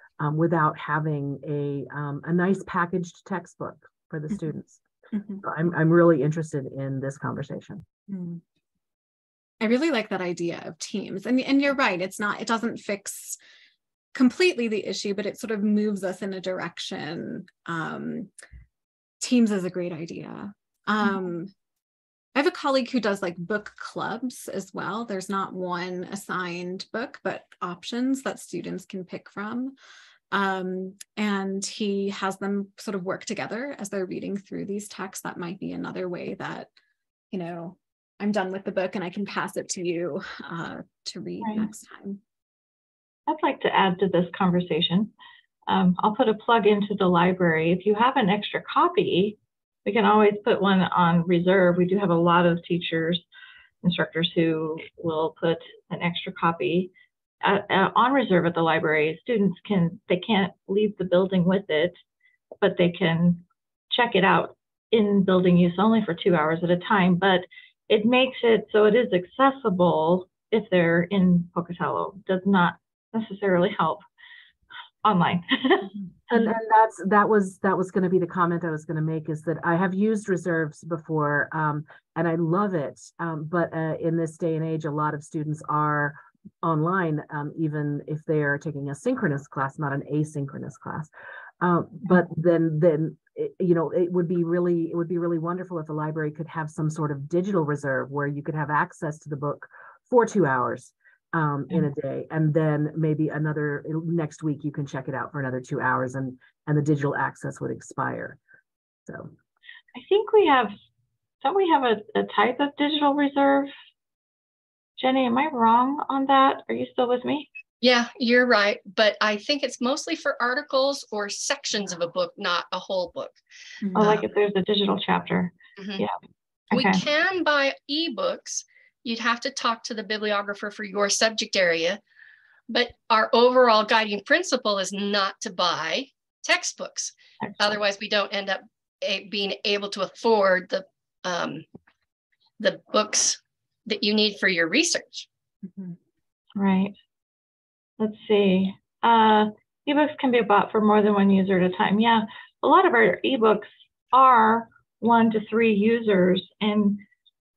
um, without having a, um, a nice packaged textbook for the mm-hmm. students. Mm-hmm. So I'm, I'm really interested in this conversation. Mm. I really like that idea of teams. And, and you're right, it's not, it doesn't fix completely the issue, but it sort of moves us in a direction. Um, teams is a great idea. Um, mm-hmm. I have a colleague who does like book clubs as well. There's not one assigned book, but options that students can pick from. Um, and he has them sort of work together as they're reading through these texts. That might be another way that, you know, I'm done with the book and I can pass it to you uh, to read right. next time. I'd like to add to this conversation. Um, I'll put a plug into the library. If you have an extra copy, we can always put one on reserve. We do have a lot of teachers, instructors who will put an extra copy uh, on reserve at the library, students can, they can't leave the building with it, but they can check it out in building use only for two hours at a time. But it makes it so it is accessible if they're in Pocatello. Does not necessarily help online. and, and that's that was that was going to be the comment I was going to make is that I have used reserves before um, and I love it. Um, but uh, in this day and age, a lot of students are online, um, even if they are taking a synchronous class, not an asynchronous class. Um, but then, then it, you know, it would be really, it would be really wonderful if the library could have some sort of digital reserve where you could have access to the book for two hours um, in a day, and then maybe another next week you can check it out for another two hours, and and the digital access would expire. So, I think we have, don't we have a, a type of digital reserve Jenny, am I wrong on that? Are you still with me? Yeah, you're right. But I think it's mostly for articles or sections of a book, not a whole book. Oh, like if there's a digital chapter. Mhm. Yeah. We can buy ebooks. You'd have to talk to the bibliographer for your subject area. But our overall guiding principle is not to buy textbooks. Excellent. Otherwise, we don't end up a- being able to afford the um, the books that you need for your research. Mhm. Right. Let's see. Uh, ebooks can be bought for more than one user at a time. Yeah, a lot of our ebooks are one to three users, and